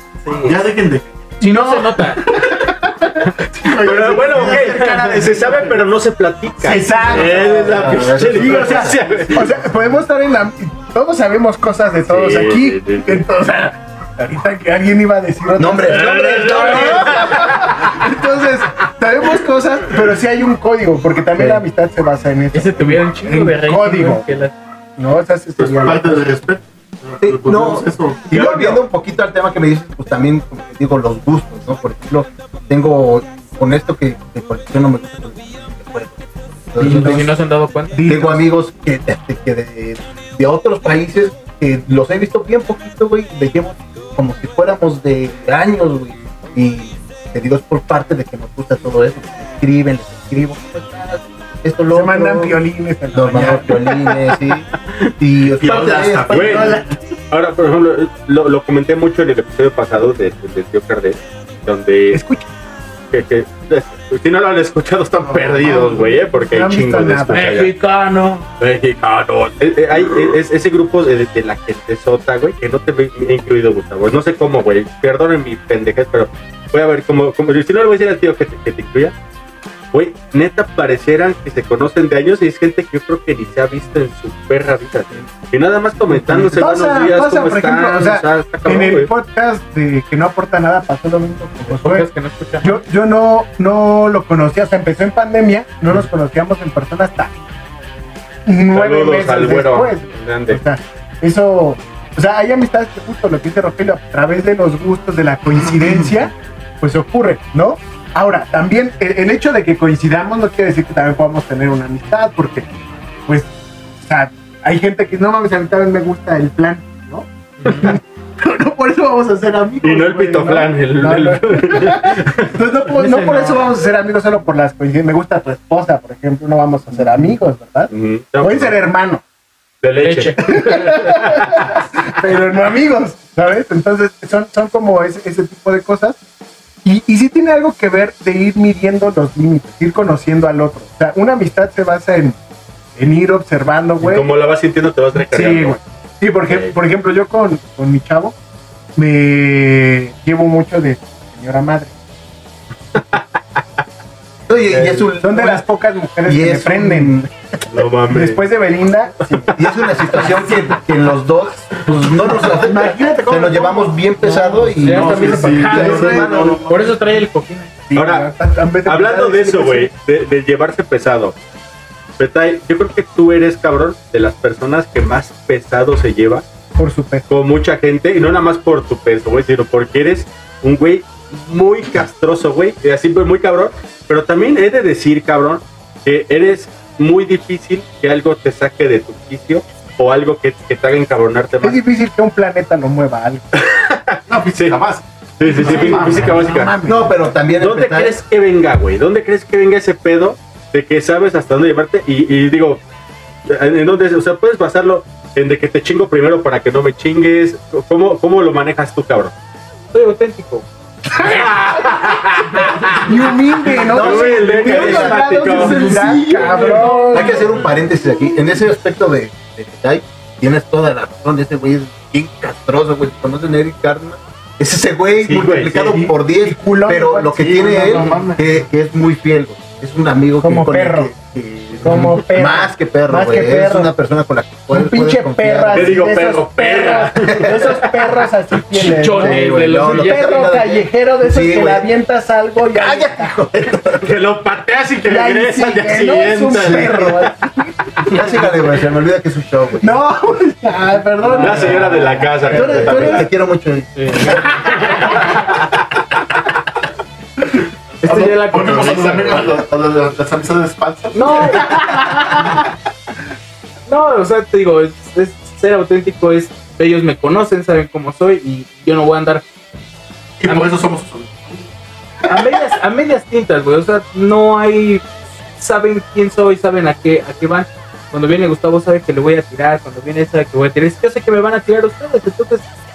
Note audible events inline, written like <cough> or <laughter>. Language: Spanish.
Ya dejen de. Si no, se nota. Pero bueno, ok, se sabe, pero no se platica. Exacto. Esa es Ah, la pinche Sí, o, sea, diferencia, güey. o sea, podemos estar en la. Todos sabemos cosas de todos Sí, aquí. sí, sí, sí. Entonces, o sea, ahorita que alguien iba a decir otra Nombres, nombres, nombres. <laughs> Entonces, sabemos cosas, pero sí hay un código, porque también la amistad se basa en eso. Ese tuviera un chingo de rating, Código. güey, que la- No, o sea, sí sería- Parte Pues, de respeto. Sí, no, Recordemos eso. y volviendo un poquito al tema que me dices, pues también, como te digo, los gustos, ¿no? Por ejemplo, tengo con esto que de colección no me gusta. pues, bueno, entonces, Dildos, Si no se han dado cuenta. Tengo amigos que, este, que de, de otros países que los he visto bien poquito, güey, y les llevo como si fuéramos de años, güey. Y te digo, es por parte de que nos gusta todo eso. Me escriben, les escribo. "¿Cómo estás? Esto lo Se otro". mandan violines. en la Nos mandan mañana. violines, sí. Y es parte de- Violas es parte de- también. Ahora, por ejemplo, eh, lo, lo comenté mucho en el episodio pasado de, de- del tío Cardés, donde Escucha. que, que- si no lo han escuchado están perdidos, güey, eh, porque No hay han visto chingos de nada. escucha ya. Mexicano. Mexicanos. Eh, eh, hay- eh, es- ese grupo de, de la gente sota, güey, que no te ve he incluido, Gustavo. No sé cómo, güey. Perdonen mi pendejez, pero voy a ver cómo. cómo si no le voy a decir al tío que te, que te incluya. Güey, neta parecieran que se conocen de años y es gente que yo creo que ni se ha visto en su perra vida. Y nada más comentándose Pasa, buenos días, pasa, ¿cómo por están? ejemplo, o sea, está en cabrón, el güey. podcast de que no aporta nada pasó lo mismo con Josué. que no escucha. Yo, yo no, no lo conocía, o sea, empezó en pandemia, no nos conocíamos en persona hasta nueve Saludos meses al güero. después. Grande. O sea, eso, o sea, hay amistades que justo lo que dice Rogelio, a través de los gustos, de <laughs> la coincidencia, pues ocurre, ¿no? Ahora, también e, el, el hecho de que coincidamos no quiere decir que también podamos tener una amistad, porque, pues, o sea, hay gente que no mames, a mí también me gusta el plan, ¿no? Pero <laughs> no por eso vamos a ser amigos. Y no el güey, pitoflan, el- No, el- <laughs> no. Entonces, no, por- no Ese por no. eso vamos a ser amigos solo por las coincidencias. Me gusta tu esposa, por ejemplo, no vamos a ser amigos, ¿verdad? Ujú. Pueden ser hermanos. De leche. pero no amigos, ¿sabes? Entonces son, son como ese, ese tipo de cosas. Y, y sí tiene algo que ver de ir midiendo los límites, ir conociendo al otro. O sea, una amistad se basa en, en ir observando, güey. Como la vas sintiendo, te vas recargando. Sí, güey. Sí, por, ejem- por ejemplo, yo con, con mi chavo me llevo mucho de <laughs> señora madre. y- y es un- Eh, Son de las pocas mujeres y que me es un- prenden. No mames. Después de Belinda, Y es una situación que, que en los dos, pues no nos afecta. Imagínate cómo. nos llevamos bien pesado y. Ya no, está bien sí, sí, apagado, ya es güey. hermano, no. Por eso trae el cojín. Ahora, hablando de eso, güey, de, de llevarse pesado. Betay, yo creo que tú eres, cabrón, de las personas que más pesado se lleva por su peso. con mucha gente, y no nada más por tu peso, güey, sino porque eres un güey muy castroso, güey, y así pues, muy cabrón, pero también he de decir, cabrón, que eres muy difícil que algo te saque de tu quicio o algo que, que te haga encabronarte Es más. difícil que un planeta lo <laughs> mueva algo. No, pues, física más. Sí, sí, sí, fí- mames, física no básica. mames. No, pero también ¿Dónde empezar- crees que venga, güey? ¿Dónde crees que venga ese pedo de que sabes hasta dónde llevarte? Y, y digo, ¿en en dónde? O sea, puedes basarlo en de que te chingo primero para que no me chingues. ¿Cómo, cómo lo manejas tú, cabrón? Soy auténtico. Y humilde, ¿no? No, güey, el de- el Dios de- sagrado, el de- Dios santo, cabrón. Hay que hacer un paréntesis aquí. En ese aspecto de, de Kai, tienes toda la razón. Ese güey es bien castroso, güey. Conocen a Eric Cartman. Es ese güey Sí, güey, multiplicado sí. por 10. culón, Pero igual. lo que Sí, tiene no, él, no mames. que, que es muy fiel, güey. Es un amigo que- Como con el perro. que- que- Como perro. Más que perro, Más güey. que Es perro. una persona con la que puedes, Un pinche puedes confiar. perro así. Te digo de esos perro, perra. perros, de esos perros así fieles. ¿no? Chichones, Sí, de güey, los no, Un lo ya- que- perro Sí, callejero de esos Sí, que le güey. avientas algo y ahí ¡Cállate, hijo de- Que lo pateas y que y ahí regresas al sí, día que no es un siguiente. perro. Ya sígale, güey. Se me olvida que es un show, güey. No, ay, perdón. La señora de la casa. Tú eres- tú eres- güey. Te quiero mucho. güey. Esta Este ya la Volvemos a los amigos, a los- a los- las amistades falsas. <laughs> No. No, o sea, te digo, es, es ser auténtico, es ellos me conocen, saben cómo soy y yo no voy a andar Y por eso somos sus amigos. a medias, a medias tintas, güey. O sea, no hay. Saben quién soy, saben a qué, a qué van. Cuando viene Gustavo sabe que le voy a tirar, cuando viene esa que voy a tirar. Yo sé que me van a tirar ustedes, entonces